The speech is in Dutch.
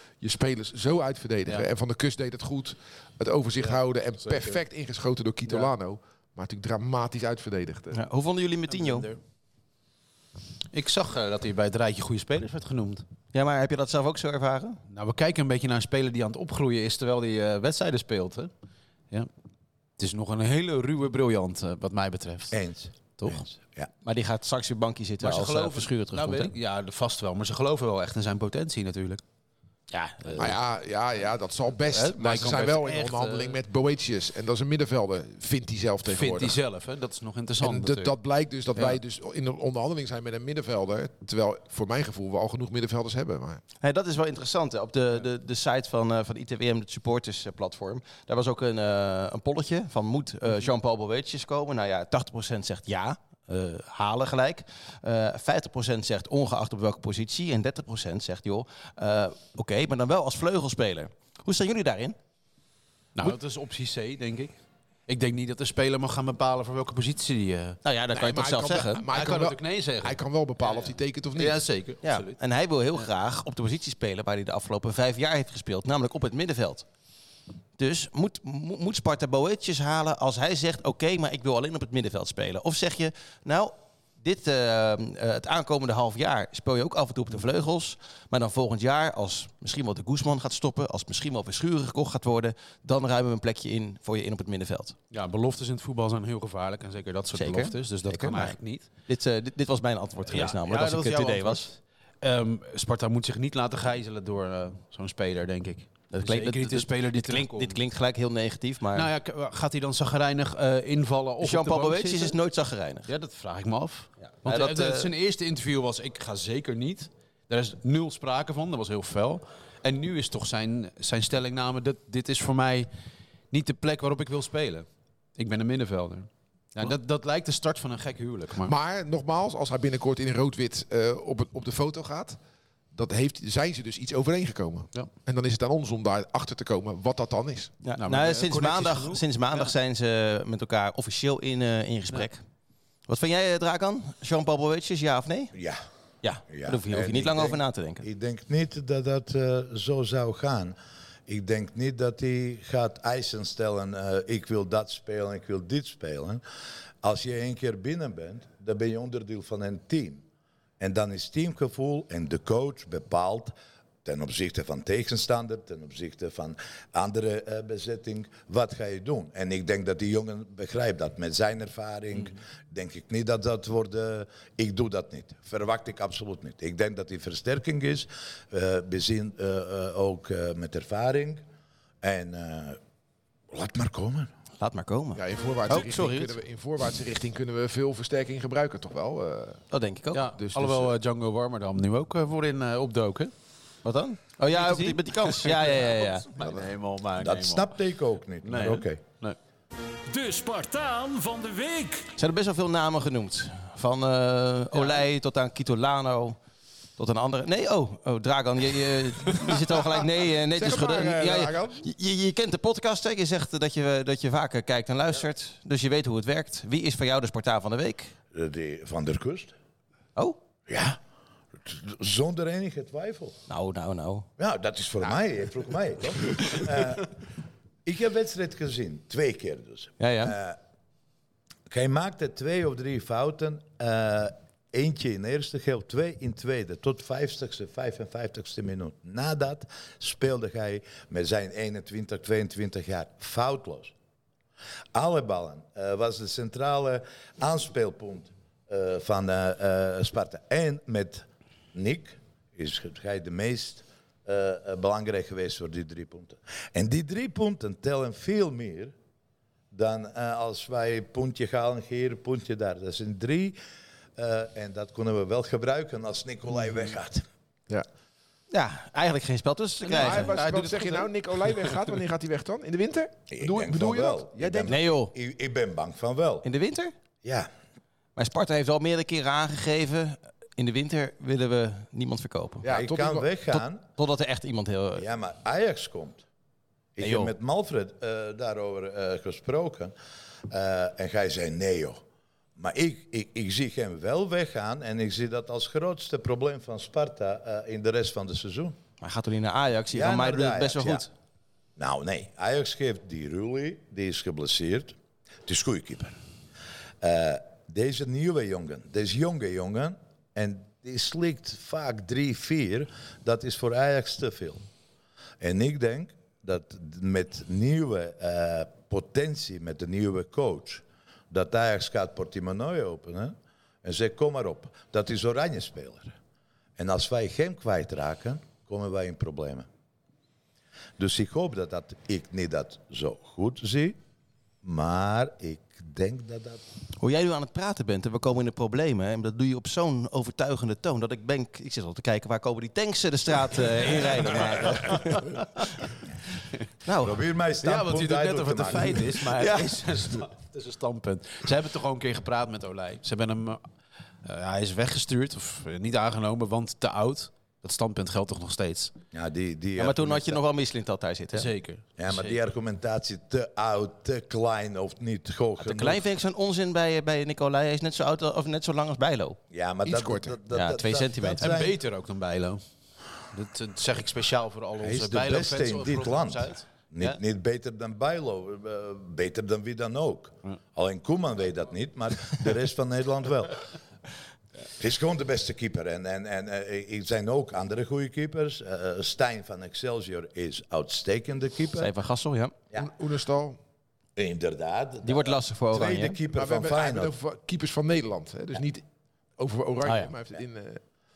je spelers zo uitverdedigen. Ja. En Van de Kust deed het goed, het overzicht houden en perfect ingeschoten door Kitolano. Maar natuurlijk dramatisch uitverdedigd. hè. Ja. Hoe vonden jullie Metinho? Ik zag eh, dat hij bij het rijtje goede spelers werd genoemd. Ja, maar heb je dat zelf ook zo ervaren? Nou, we kijken een beetje naar een speler die aan het opgroeien is terwijl hij eh, wedstrijden speelt. Hè? Ja. Het is nog een hele ruwe briljant, eh, wat mij betreft. Eens. toch? Ja. Maar die gaat straks weer bankje zitten als eh, Verschuren nou, terugkomt. weet ik, hè? ja, vast wel. Maar ze geloven wel echt in zijn potentie natuurlijk. ja, eh, Maar ja, ja, ja, dat zal best. Hè, maar ze Nijkamp zijn heeft wel in echt, onderhandeling eh, met Boetius. En dat is een middenvelder, vindt hij zelf Vindt hij tegenwoordig. zelf, hè? Dat is nog interessant. en dat- natuurlijk. dat blijkt dus dat Ja. wij dus in de onderhandeling zijn met een middenvelder. Terwijl voor mijn gevoel we al genoeg middenvelders hebben. Maar Hey, dat is wel interessant. Hè. Op de, de, de site van, eh, van ITWM, het supportersplatform, daar was ook een, eh, een polletje van moet eh, Jean-Paul Boetius komen? Nou ja, 80% zegt ja, eh, halen gelijk. Eh 50% zegt ongeacht op welke positie. En 30% zegt joh, eh, oké, maar dan wel als vleugelspeler. Hoe staan jullie daarin? Nou, dat is optie C, denk ik. Ik denk niet dat de speler mag gaan bepalen voor welke positie die. eh, Nou ja, dat kan je toch maar hij zelf kan zeggen? wel- maar hij kan, wel- natuurlijk nee zeggen. hij kan wel bepalen of hij tekent of niet. ja, zeker. Ja, Absoluut. en hij wil heel graag op de positie spelen waar hij de afgelopen vijf jaar heeft gespeeld, namelijk op het middenveld. Dus moet, mo- moet Sparta Boetjes halen als hij zegt: Oké, maar ik wil alleen op het middenveld spelen? Of zeg je: Nou, dit, eh, eh, het aankomende half jaar speel je ook af en toe op de vleugels. Maar dan volgend jaar, als misschien wel de Guzman gaat stoppen, als misschien wel Verschuren gekocht gaat worden, dan ruimen we een plekje in voor je in op het middenveld. Ja, beloftes in het voetbal zijn heel gevaarlijk. En zeker dat soort Zeker. beloftes. Dus dat Zeker, kan maar- eigenlijk niet. Dit, eh, dit, dit was mijn antwoord geweest, namelijk ja, als dat ik het jouw idee was. antwoord. Ehm, Sparta moet zich niet laten gijzelen door eh, zo'n speler, denk Dus ik. Dat Zeker klinkt, dat- niet de dat- speler die dit klinkt, dit terugkomt. klinkt gelijk heel negatief, maar. Nou ja, k- gaat hij dan zagrijnig eh, invallen? Of Jean-Paul op de bank Boetjes is zitten? nooit zagrijnig. Ja, dat vraag ik me af. Ja, Want dat, eh, dat, eh, zijn eerste interview was, ik ga zeker niet. Daar is nul sprake van, dat was heel fel. En nu is toch zijn, zijn stellingname, dat, dit is voor mij niet de plek waarop ik wil spelen. Ik ben een middenvelder. Ja, dat, dat lijkt de start van een gek huwelijk. Maar, Maar nogmaals, als hij binnenkort in rood-wit eh, op, het- op de foto gaat, dat heeft, zijn ze dus iets overeengekomen. Ja. En dan is het aan ons om daar achter te komen wat dat dan is. Ja, Nou, nou, maar de sinds, connectie is maandag, genoeg. sinds maandag zijn ze met elkaar officieel in, eh, in gesprek. Wat vind jij, eh, Drakan? Jean-Paul Boetjes, ja of nee? Ja. Ja, Ja, daar hoef je, hoef je en niet ik lang denk- over na te denken. Ik denk niet dat dat eh, zo zou gaan. Ik denk niet dat hij gaat eisen stellen, eh, ik wil dat spelen, ik wil dit spelen. Als je één keer binnen bent, dan ben je onderdeel van een team. En dan is teamgevoel en de coach bepaalt ten opzichte van tegenstander, ten opzichte van andere eh, bezetting, wat ga je doen? En ik denk dat die jongen begrijpt dat. Met zijn ervaring Mhm. denk ik niet dat dat wordt, eh, ik doe dat niet. Verwacht ik absoluut niet. Ik denk dat die versterking is, eh, we zien eh, eh, ook eh, met ervaring. En eh, laat maar komen. Laat maar komen. Ja, in voorwaartse, Oh, richting, sorry, kunnen we, in voorwaartse richting kunnen we veel versterking gebruiken, toch wel? eh. Dat denk ik ook. ja, dus- alhoewel eh, Django Warmerdam nu ook eh, voorin eh, opdoken. Wat dan? eh, Oh ja, op die, met die kans. Ja, ja, ja. ja, ja. Mijn hemel, mijn Dat hemel. snapte ik ook niet. maar Nee, Oké. hè? Nee. De Spartaan van de week. Er zijn er best wel veel namen genoemd. Van eh Olij tot aan Kitolano. Tot een andere. Nee, oh, oh Dragan, je, je, je zit al gelijk nee, eh, nee te Zeg het schudden. maar, eh, Ja, je, Dragan. je, je kent de podcast, hè? je zegt eh, dat je, dat je vaker kijkt en luistert. Dus je weet hoe het werkt. Wie is voor jou de Spartaan van de week? Eh, die van der Kust. Oh, Ja, t- zonder enige twijfel. nou, nou, nou. Ja, dat is voor mij. Je vroeg mij, toch? Eh, ik heb wedstrijd gezien, twee keer dus. Ja, ja. Eh. Hij maakte twee of drie fouten. eh, eentje in eerste geel, twee in tweede. Tot 50ste, 55ste minuut. Nadat speelde hij met zijn 21, 22 jaar foutloos. Alle ballen eh, was de centrale aanspeelpunt eh, van eh, eh, Sparta. En met Nick is hij de meest eh, eh, belangrijk geweest voor die drie punten. En die drie punten tellen veel meer dan eh, als wij een puntje halen hier, puntje daar. Dat zijn drie. eh, en dat kunnen we wel gebruiken als Mm. Nicolai weggaat. ja. Ja, eigenlijk geen spel tussen te Maar krijgen. wat, wat zeg je nou? Nick Olij weggaat, wanneer gaat hij weg dan? In de winter? Ik Doe- denk bedoel van je dat? wel. Jij Ik denkt Nee joh, Ik, ik ben bang van wel. in de winter? Ja. Maar Sparta heeft al meerdere keren aangegeven... in de winter willen we niemand verkopen. Ja, ik tot kan die- weggaan. Totdat er echt iemand heel... Ja, maar Ajax komt. Ik Nee, heb joh. met Malfred eh, daarover eh, gesproken. Eh, en hij zei nee joh. Maar ik, ik, ik zie hem wel weggaan. En ik zie dat als grootste probleem van Sparta eh, in de rest van het seizoen. Maar gaat toch niet naar Ajax? Die Ja, van mij naar de doet het best wel Ajax, goed. Nou, nee. Ajax geeft die Rulli, die is geblesseerd. Het is goede keeper. Eh, deze nieuwe jongen, deze jonge jongen, en die slikt vaak drie, vier, dat is voor Ajax te veel. En ik denk dat met nieuwe eh, potentie, met de nieuwe coach, dat Ajax gaat portemonnee openen en zegt kom maar op. Dat is oranje speler. En als wij hem kwijtraken, komen wij in problemen. Dus ik hoop dat, dat ik niet dat zo goed zie, maar ik denk dat dat... Hoe jij nu aan het praten bent en we komen in de problemen. hè, En dat doe je op zo'n overtuigende toon. Dat ik denk, ik zit al te kijken waar komen die tanks eh, de straat eh, inrijden. Maar, eh, nou, Probeer mij Ja, want u standpunt doet net of duidelijk het te een maken. feit is, maar Ja. het, is een sta- het is een standpunt. Ze hebben toch gewoon een keer gepraat met Olij. Ze hebben hem, eh, eh, hij is weggestuurd of eh, niet aangenomen, want te oud. Dat standpunt geldt toch nog steeds? Ja, die, die ja, maar toen had je argumenta- nog wel Misselint dat daar zitten. hè? Zeker. Ja, maar die Zeker. argumentatie te oud, te klein of niet hoog Te genoeg. klein vind ik zo'n onzin bij, eh, bij Nicolai. Hij is net zo, oud, al- of net zo lang als Bijlo. Ja, maar Iets dat, korter. dat- dat- Ja, dat- twee dat- centimeter. dat En zijn- beter ook dan Bijlo. Dat, eh, zeg ik speciaal voor al Hij onze is de bijlo beste in dit land. Niet, Ja? niet beter dan Bijlo, eh, beter dan wie dan ook. Alleen Koeman weet dat niet, maar de rest van Nederland wel. Hij is gewoon de beste keeper. En, en, en eh, er zijn ook andere goede keepers. Eh, Stijn van Excelsior is uitstekende keeper. Zij van Gassel, ja. Ja. Oenerstal. Inderdaad. Die wordt lastig voor Oranje. tweede hè? keeper Maar we van hebben we hebben het Feyenoord. over keepers van Nederland. Hè? Dus niet over Oranje, Ah, ja. maar hij heeft het in... eh,